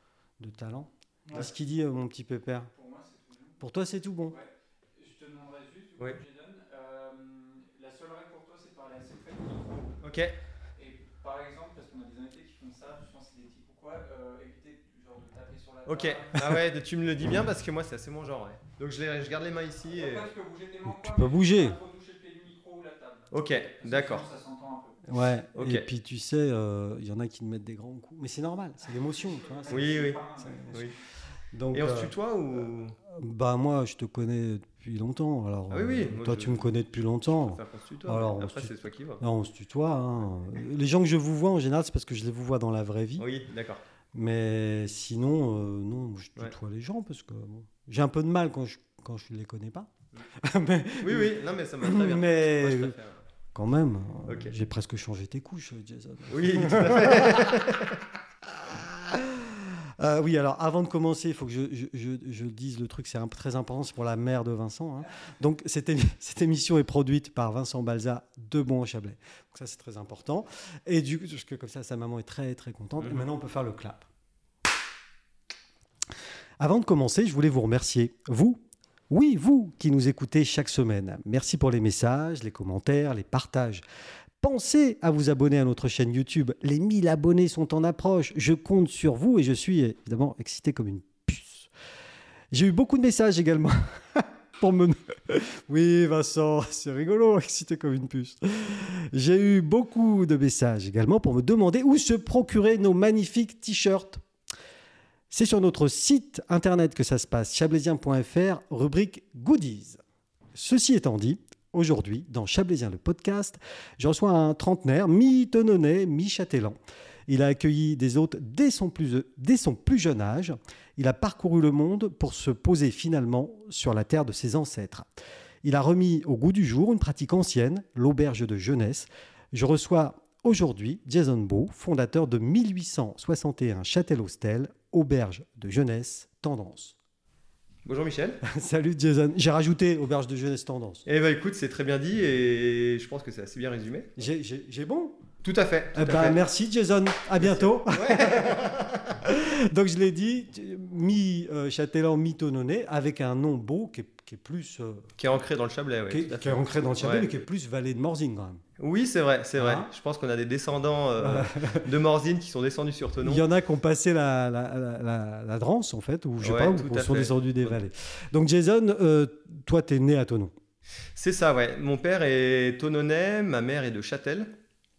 de talents. Ouais. Qu'est-ce qu'il dit euh, mon petit pépère Pour moi, c'est tout. Pour toi c'est tout bon. Je te demanderai juste, Ouais. je donne, euh, la seule règle pour toi, c'est de parler assez près. Ok. Et par exemple, parce qu'on a des invités qui font ça, je pense que c'est des types ou quoi, euh, éviter genre, de taper sur la table. Ok. Ah ouais, tu me le dis bien parce que moi, c'est assez mon genre. ouais. Donc je, les- je garde les mains ici. Et... Après, tu peux bouger tes mains ou Tu quoi, peux mais bouger. pas trop toucher le pied du micro ou la table. Ok, Parce que d'accord. sinon, Ça s'entend un peu. Ouais. Ok. Et puis tu sais, euh, il y en a qui te mettent des grands coups. Mais c'est normal, c'est l'émotion. tu vois, c'est- Oui, oui. Enfin, Oui. Donc, Et on euh, se tutoie ou. Bah moi, je te connais depuis longtemps. Alors, Ah oui, oui, euh, moi, toi, je- tu me connais depuis longtemps. Enfin, on se tutoie. Alors, mais on Après, se tut- c'est toi qui vois. Non, on se tutoie. hein. Les gens que je vous vois en général, c'est parce que je les vous vois dans la vraie vie. Oui, d'accord. Mais sinon, euh, non, je Ouais. tutoie les gens parce que bon, j'ai un peu de mal quand je quand je les connais pas. mais Oui, oui, non, mais ça m'a Mm. Bah, très bien. mais Moi, je préfère. quand même, euh, Ok. j'ai presque changé tes couches, Jason. Oui, tout à fait. Euh, oui, alors avant de commencer, il faut que je, je, je- je dise le truc, c'est un- très important, c'est pour la mère de Vincent. hein. Donc cette, émi- cette émission est produite par Vincent Balza de Bon-en-Chablais. Donc ça c'est très important. Et du coup, parce que comme ça, sa maman est très très contente. Et Mhm. maintenant, on peut faire le clap. Avant de commencer, je voulais vous remercier, vous, oui, vous qui nous écoutez chaque semaine. Merci pour les messages, les commentaires, les partages. Pensez à vous abonner à notre chaîne YouTube. Les 1000 abonnés sont en approche. Je compte sur vous et je suis évidemment excité comme une puce. J'ai eu beaucoup de messages également pour me... Oui, Vincent, c'est rigolo, excité comme une puce. J'ai eu beaucoup de messages également pour me demander où se procurer nos magnifiques t-shirts. C'est sur notre site internet que ça se passe, chablaisien.fr, rubrique goodies. Ceci étant dit, aujourd'hui, dans Chablaisien le podcast, je reçois un trentenaire, mi-tononnais, mi-châtellon. Il a accueilli des hôtes dès son, plus, dès son plus jeune âge. Il a parcouru le monde pour se poser finalement sur la terre de ses ancêtres. Il a remis au goût du jour une pratique ancienne, l'auberge de jeunesse. Je reçois aujourd'hui Jason Beau, fondateur de 1861 Châtel-Hostel, auberge de jeunesse tendance. Bonjour Michel. Salut Jason, j'ai rajouté auberge de jeunesse tendance. Eh ben écoute, c'est très bien dit et je pense que c'est assez bien résumé. J'ai- J'ai j'ai bon Tout à fait. tout Eh à ben, fait. Merci Jason, à bientôt. Ouais. Donc je l'ai dit, euh, mi-châtellon, mi-tononnet, avec un nom beau qui est, qui est plus... euh, qui est ancré dans le Chablais. ouais, qui, est- tout à fait. qui est ancré dans le Chablais, Ouais. mais qui est plus vallée de Morzine quand même. Oui, c'est vrai, c'est vrai. Hein Je pense qu'on a des descendants euh, de Morzine qui sont descendus sur Tonon. Il y en a qui ont passé la, la, la, la- la Drance, en fait, ou je sais Ouais, pas, ou tout qui à sont fait. descendus des vallées. Donc, Jason, euh, toi, t'es né à Tonon. C'est ça, ouais. Mon père est Tononnais, ma mère est de Châtel.